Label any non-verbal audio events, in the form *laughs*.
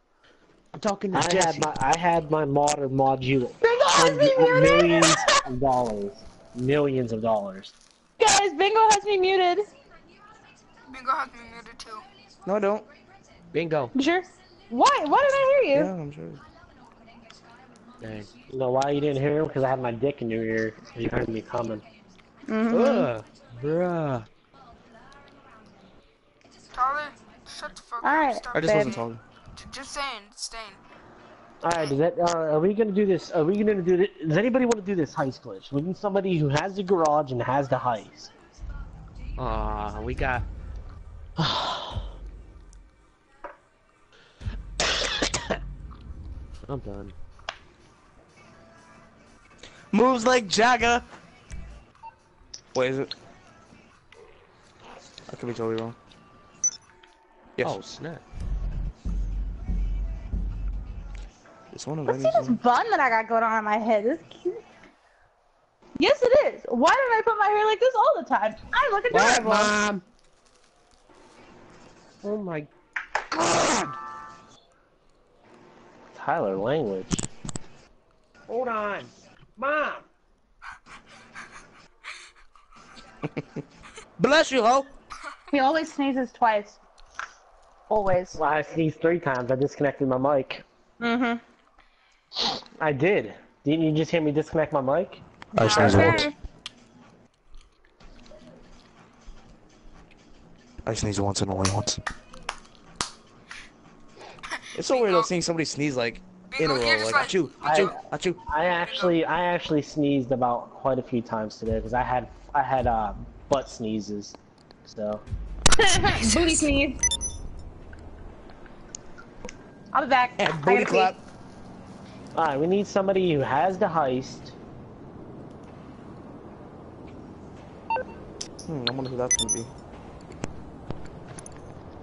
I'm talking to I Jesse. had my I had my modern module Bingo has me muted! millions of dollars, millions of dollars. Guys, Bingo has me muted. Bingo has me muted too. No, I don't. Bingo. You sure? Why? Why did I hear you? Yeah, I'm sure. Dang. You know why you didn't hear him? Because I had my dick in your ear. You heard me coming. Mhm. Ugh. Bruh. Tyler, shut the fuck Alright. I just Babe. wasn't talking. Just saying, staying. All right, is that, uh, are we gonna do this? Are we gonna do this? Does anybody want to do this heist glitch? We need somebody who has the garage and has the heist. Aw, we got. *sighs* I'm done. Moves like Jagger. What is it? I could be totally wrong. Yes. Oh, snap. It's one of Let's see this bun that I got going on in my head. This is cute. Yes, it is. Why don't I put my hair like this all the time? I look What, adorable. mom? Oh my god! Tyler, language. Hold on. Mom! *laughs* Bless you, ho. He always sneezes twice. Always. Well, I sneezed three times. I disconnected my mic. Mm-hmm. I did. Didn't you just hear me disconnect my mic? I sneeze Okay. I sneeze once and only once. *laughs* It's so weird though seeing somebody sneeze like in a row, like like- achoo, achoo, achoo. I actually, I actually sneezed about quite a few times today because I had, I had uh, butt sneezes. So *laughs* Booty sneeze. I'll be back. And I booty clap. All right, we need somebody who has the heist. Hmm, I wonder who that's gonna be.